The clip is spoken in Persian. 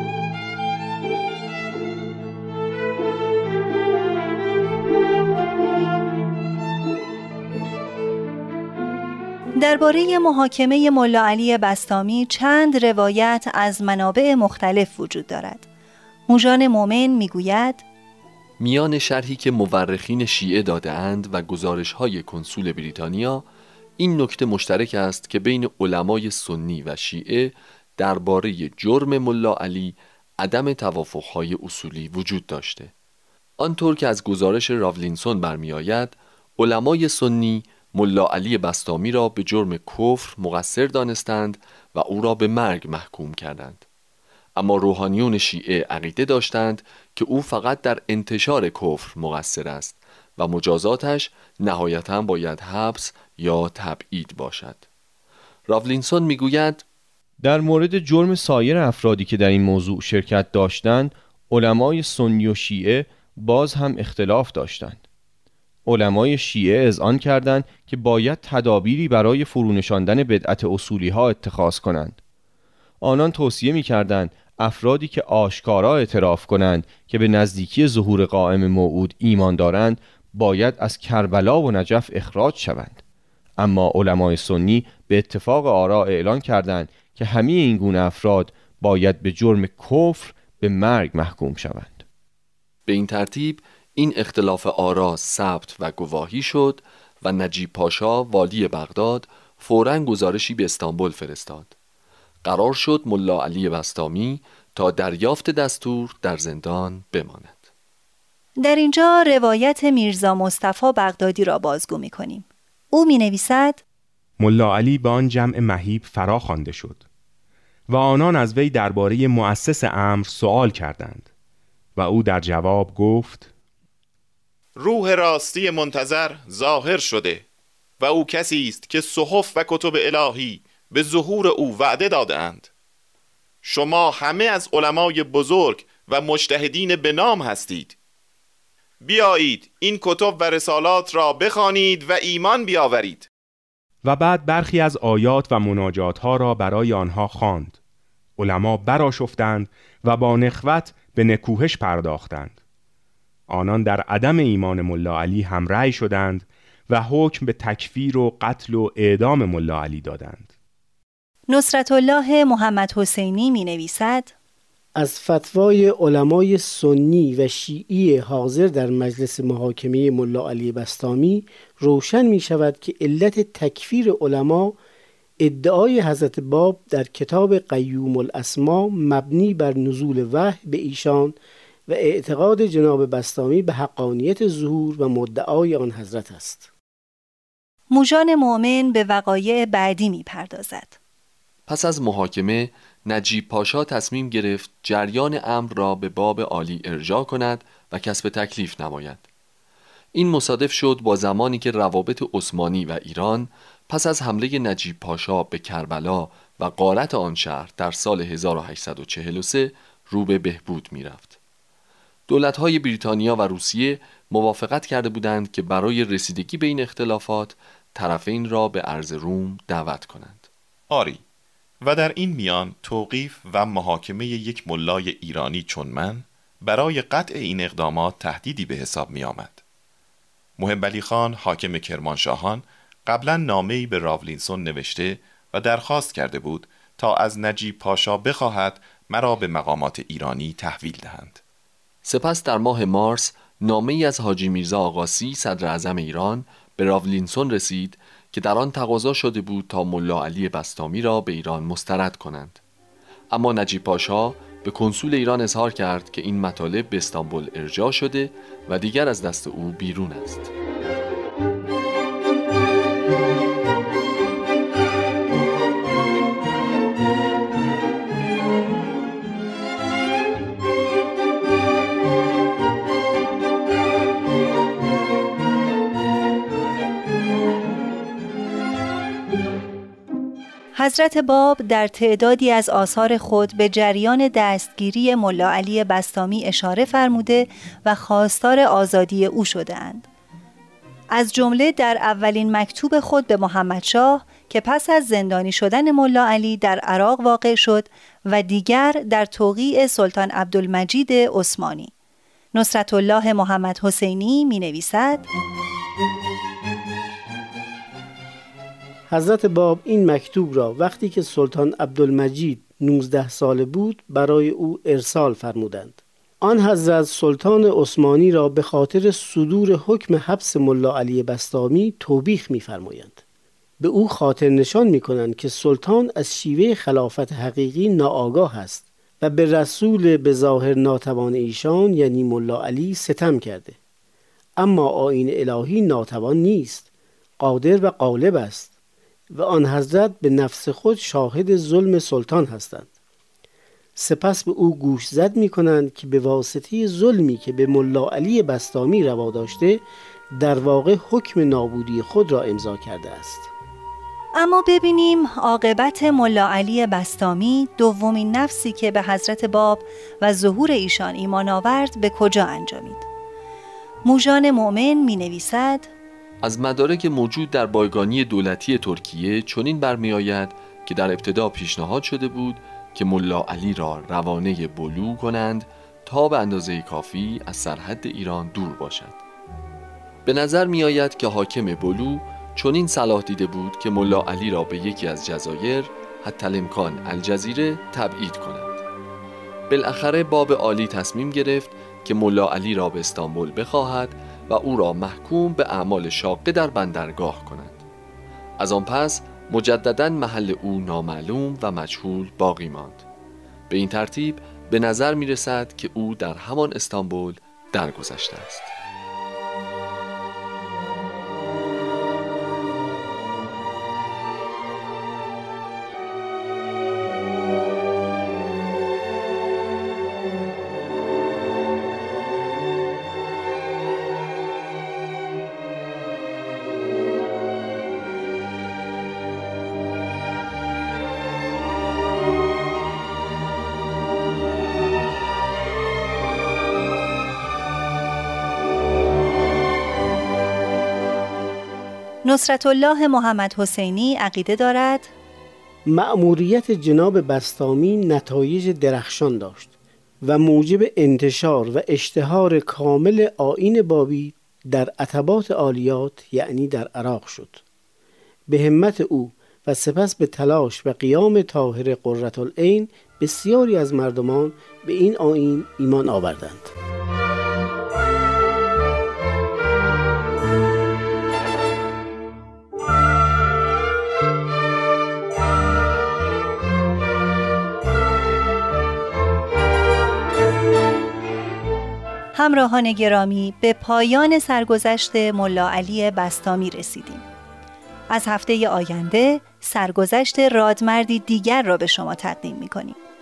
درباره محاکمه ملا علی بستامی چند روایت از منابع مختلف وجود دارد. موجان مومن می‌گوید میان شرحی که مورخین شیعه داده اند و گزارش های کنسول بریتانیا این نکته مشترک است که بین علمای سنی و شیعه درباره جرم ملا علی عدم توافقهای اصولی وجود داشته آنطور که از گزارش راولینسون برمیآید علمای سنی ملا علی بستامی را به جرم کفر مقصر دانستند و او را به مرگ محکوم کردند. اما روحانیون شیعه عقیده داشتند که او فقط در انتشار کفر مقصر است و مجازاتش نهایتا باید حبس یا تبعید باشد. راولینسون می‌گوید در مورد جرم سایر افرادی که در این موضوع شرکت داشتند علمای سنی و شیعه باز هم اختلاف داشتند. علمای شیعه آن کردند که باید تدابیری برای فرونشاندن بدعت اصولی ها اتخاذ کنند. آنان توصیه می کردند افرادی که آشکارا اعتراف کنند که به نزدیکی ظهور قائم موعود ایمان دارند باید از کربلا و نجف اخراج شوند. اما علمای سنی به اتفاق آرا اعلان کردند که همه این گونه افراد باید به جرم کفر به مرگ محکوم شوند. به این ترتیب این اختلاف آرا ثبت و گواهی شد و نجیب پاشا والی بغداد فورا گزارشی به استانبول فرستاد. قرار شد ملا علی بستامی تا دریافت دستور در زندان بماند. در اینجا روایت میرزا مصطفی بغدادی را بازگو می کنیم او می نویسد ملا علی به آن جمع مهیب فرا خوانده شد و آنان از وی درباره مؤسس امر سوال کردند و او در جواب گفت روح راستی منتظر ظاهر شده و او کسی است که صحف و کتب الهی به ظهور او وعده دادند شما همه از علمای بزرگ و مجتهدین به نام هستید بیایید این کتب و رسالات را بخوانید و ایمان بیاورید و بعد برخی از آیات و مناجات ها را برای آنها خواند. علما براشفتند و با نخوت به نکوهش پرداختند. آنان در عدم ایمان ملا علی هم رأی شدند و حکم به تکفیر و قتل و اعدام ملا علی دادند. نصرت الله محمد حسینی می نویسد از فتوای علمای سنی و شیعی حاضر در مجلس محاکمه ملا علی بستامی روشن می شود که علت تکفیر علما ادعای حضرت باب در کتاب قیوم الاسما مبنی بر نزول وحی به ایشان و اعتقاد جناب بستامی به حقانیت ظهور و مدعای آن حضرت است. موجان مؤمن به وقایع بعدی می پردازد پس از محاکمه نجیب پاشا تصمیم گرفت جریان امر را به باب عالی ارجاع کند و کسب تکلیف نماید. این مصادف شد با زمانی که روابط عثمانی و ایران پس از حمله نجیب پاشا به کربلا و قارت آن شهر در سال 1843 رو به بهبود می رفت. دولت‌های بریتانیا و روسیه موافقت کرده بودند که برای رسیدگی به این اختلافات طرفین را به ارز روم دعوت کنند. آری و در این میان توقیف و محاکمه یک ملای ایرانی چون من برای قطع این اقدامات تهدیدی به حساب می آمد. محب خان حاکم کرمانشاهان قبلا نامه‌ای به راولینسون نوشته و درخواست کرده بود تا از نجیب پاشا بخواهد مرا به مقامات ایرانی تحویل دهند. سپس در ماه مارس نامه ای از حاجی میرزا آقاسی صدر اعظم ایران به راولینسون رسید که در آن تقاضا شده بود تا ملا علی بستامی را به ایران مسترد کنند. اما نجیب پاشا به کنسول ایران اظهار کرد که این مطالب به استانبول ارجاع شده و دیگر از دست او بیرون است. حضرت باب در تعدادی از آثار خود به جریان دستگیری ملا علی بستامی اشاره فرموده و خواستار آزادی او شدهاند. از جمله در اولین مکتوب خود به محمد شاه که پس از زندانی شدن ملا علی در عراق واقع شد و دیگر در توقیع سلطان عبدالمجید عثمانی نصرت الله محمد حسینی می نویسد حضرت باب این مکتوب را وقتی که سلطان عبدالمجید 19 ساله بود برای او ارسال فرمودند. آن حضرت سلطان عثمانی را به خاطر صدور حکم حبس ملا علی بستامی توبیخ می‌فرمایند. به او خاطر نشان می کنند که سلطان از شیوه خلافت حقیقی ناآگاه است و به رسول به ظاهر ناتوان ایشان یعنی ملا علی ستم کرده. اما آین الهی ناتوان نیست. قادر و غالب است. و آن حضرت به نفس خود شاهد ظلم سلطان هستند. سپس به او گوش زد می کنند که به واسطه ظلمی که به ملا علی بستامی روا داشته در واقع حکم نابودی خود را امضا کرده است. اما ببینیم عاقبت ملا علی بستامی دومین نفسی که به حضرت باب و ظهور ایشان ایمان آورد به کجا انجامید؟ موژان مؤمن می نویسد از مدارک موجود در بایگانی دولتی ترکیه چنین برمیآید که در ابتدا پیشنهاد شده بود که ملا علی را روانه بلو کنند تا به اندازه کافی از سرحد ایران دور باشد. به نظر می آید که حاکم بلو چنین صلاح دیده بود که ملا علی را به یکی از جزایر حتی الامکان الجزیره تبعید کنند بالاخره باب عالی تصمیم گرفت که ملا علی را به استانبول بخواهد و او را محکوم به اعمال شاقه در بندرگاه کند. از آن پس مجددا محل او نامعلوم و مجهول باقی ماند. به این ترتیب به نظر می رسد که او در همان استانبول درگذشته است. نصرت الله محمد حسینی عقیده دارد؟ مأموریت جناب بستامی نتایج درخشان داشت و موجب انتشار و اشتهار کامل آین بابی در عتبات عالیات یعنی در عراق شد. به همت او و سپس به تلاش و قیام طاهر قررت العین بسیاری از مردمان به این آین ایمان آوردند. همراهان گرامی به پایان سرگذشت ملا علی بستامی رسیدیم. از هفته آینده سرگذشت رادمردی دیگر را به شما تقدیم می کنیم